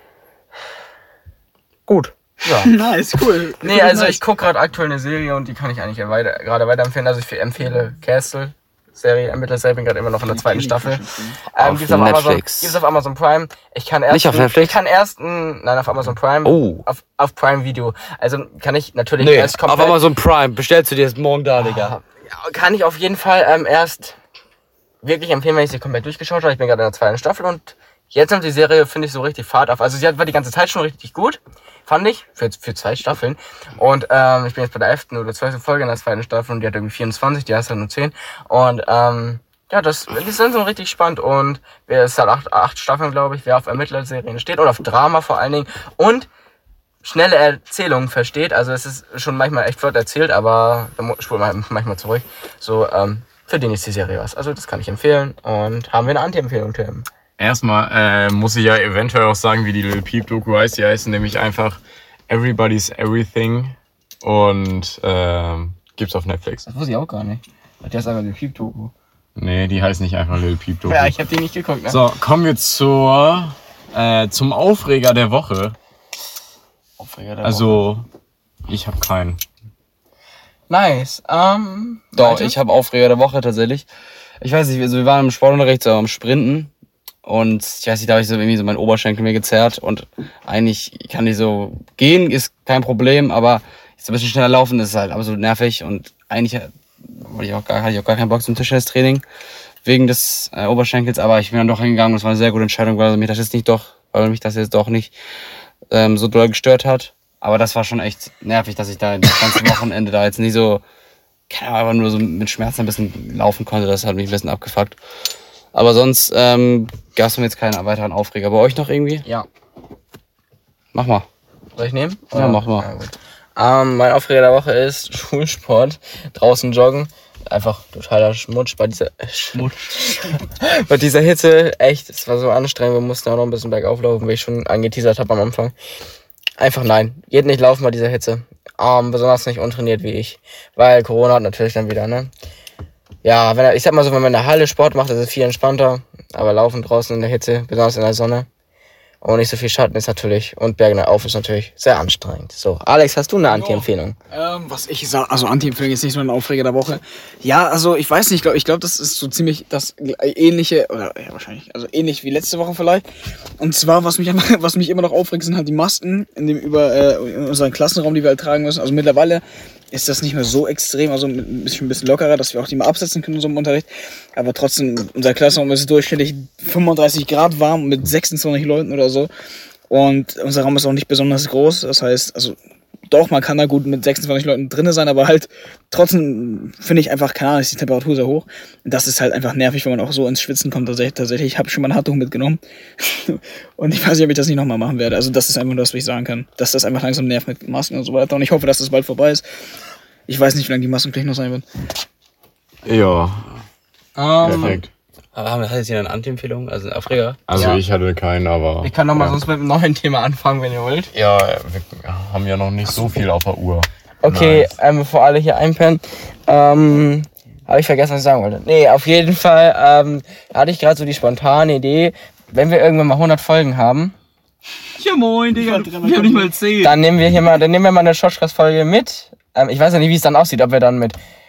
Gut. Ja. Nice, cool. Nee, also ich gucke gerade aktuell eine Serie und die kann ich eigentlich weiter, gerade weiterempfehlen. Also ich empfehle Castle. Serie, Ermittlerserie, bin gerade immer noch in der zweiten Staffel. Ähm, Auf gibt's auf Amazon, Netflix. gibt's auf Amazon Prime. Ich kann erst, Nicht auf Netflix? Ich kann erst, nein, auf Amazon Prime. Oh. Auf, auf Prime Video. Also kann ich natürlich Nee, erst auf Amazon Prime. Bestellst du dir jetzt morgen da, Digga. Ja, kann ich auf jeden Fall ähm, erst wirklich empfehlen, wenn ich sie komplett durchgeschaut habe. Ich bin gerade in der zweiten Staffel und jetzt nimmt die Serie, finde ich, so richtig Fahrt auf. Also sie war die ganze Zeit schon richtig gut, fand ich, für, für zwei Staffeln. Und ähm, ich bin jetzt bei der 11. oder 12. Folge in der zweiten Staffel und die hat irgendwie 24, die erste nur 10. Und ähm, ja, das, die sind so richtig spannend und wer ist halt acht, acht Staffeln, glaube ich, wer auf Ermittlerserien steht und auf Drama vor allen Dingen und schnelle Erzählungen versteht. Also es ist schon manchmal echt flott erzählt, aber da spult man manchmal zurück. So, ähm, für den ist die Serie was. Also das kann ich empfehlen. Und haben wir eine Anti-Empfehlung, Tim? Erstmal äh, muss ich ja eventuell auch sagen, wie die Lil Peep Doku heißt. Die heißt nämlich einfach Everybody's Everything und ähm, gibt's auf Netflix. Das wusste ich auch gar nicht. Der ist einfach eine Keep-Doku. Nee, die heißt nicht einfach Lil Peep Doku. Ja, ich habe die nicht geguckt. Ne? So, kommen wir zur, äh, zum Aufreger der Woche. Aufreger der Woche. Also, ich habe keinen. Nice. Ähm, Doch, weiter? ich habe Aufreger der Woche tatsächlich. Ich weiß nicht, also wir waren im Sportunterricht so am Sprinten und ich weiß nicht, da habe ich so irgendwie so meinen Oberschenkel mir gezerrt und eigentlich kann ich so gehen, ist kein Problem, aber jetzt ein bisschen schneller laufen ist halt absolut nervig und eigentlich ich auch gar, hatte ich auch gar keinen Bock zum Tischtennistraining wegen des äh, Oberschenkels, aber ich bin dann doch hingegangen und es war eine sehr gute Entscheidung, weil mich das jetzt nicht doch, weil mich das jetzt doch nicht ähm, so doll gestört hat. Aber das war schon echt nervig, dass ich da das ganze Wochenende da jetzt nicht so keine Ahnung, aber nur so mit Schmerzen ein bisschen laufen konnte, das hat mich ein bisschen abgefuckt. Aber sonst ähm, gab es mir jetzt keine weiteren Aufreger. Bei euch noch irgendwie? Ja. Mach mal. Soll ich nehmen? Ja, mach mal. Ja. Ähm, mein Aufreger der Woche ist Schulsport. Draußen joggen. Einfach totaler Schmutz bei dieser Schmutz. bei dieser Hitze. Echt, es war so anstrengend. Wir mussten auch noch ein bisschen bergauf laufen, wie ich schon angeteasert habe am Anfang. Einfach nein. Geht nicht laufen bei dieser Hitze. Ähm, besonders nicht untrainiert wie ich. Weil Corona hat natürlich dann wieder, ne? Ja, wenn ich sag mal so, wenn man in der Halle Sport macht, ist es viel entspannter. Aber laufen draußen in der Hitze, besonders in der Sonne, und nicht so viel Schatten ist natürlich, und Bergen auf ist natürlich sehr anstrengend. So, Alex, hast du eine Anti-Empfehlung? Ähm, was ich sage, also Anti-Empfehlung ist nicht so ein Aufreger der Woche. Ja, also ich weiß nicht, ich glaube, ich glaub, das ist so ziemlich das ähnliche, oder ja, wahrscheinlich, also ähnlich wie letzte Woche vielleicht. Und zwar, was mich, einfach, was mich immer noch aufregt, sind halt die Masken in dem über äh, in unseren Klassenraum, die wir halt tragen müssen. Also mittlerweile ist das nicht mehr so extrem, also ein bisschen, ein bisschen lockerer, dass wir auch die mal absetzen können in so einem Unterricht. Aber trotzdem, unser Klassenraum ist durchschnittlich 35 Grad warm mit 26 Leuten oder so. Und unser Raum ist auch nicht besonders groß. Das heißt, also doch, man kann da gut mit 26 Leuten drinne sein, aber halt trotzdem finde ich einfach, keine Ahnung, ist die Temperatur sehr hoch. Und das ist halt einfach nervig, wenn man auch so ins Schwitzen kommt. Tatsächlich, tatsächlich ich habe schon mal ein Handtuch mitgenommen. und ich weiß nicht, ob ich das nicht nochmal machen werde. Also das ist einfach nur das, was ich sagen kann. Dass das einfach langsam nervt mit Masken und so weiter. Und ich hoffe, dass das bald vorbei ist. Ich weiß nicht, wie lange die Maskenpflicht noch sein wird. Ja, Ähm, perfekt. Aber haben wir jetzt hier eine Anti-Empfehlung? Also ein Aufreger? Also Ja. ich hatte keinen, aber. ich kann noch mal ja. sonst mit einem neuen Thema anfangen, wenn ihr wollt. Ja, wir haben ja noch nicht so viel auf der Uhr. Okay, Nice. ähm, bevor alle hier einpennen, ähm, habe ich vergessen, was ich sagen wollte. Nee, auf jeden Fall ähm, hatte ich gerade so die spontane Idee, wenn wir irgendwann mal 100 Folgen haben, Ja moin, Digga. Wir haben nicht mal 10. dann nehmen wir hier mal, dann nehmen wir mal eine Schoschkast-Folge mit. Ähm, ich weiß ja nicht, wie es dann aussieht, ob wir dann mit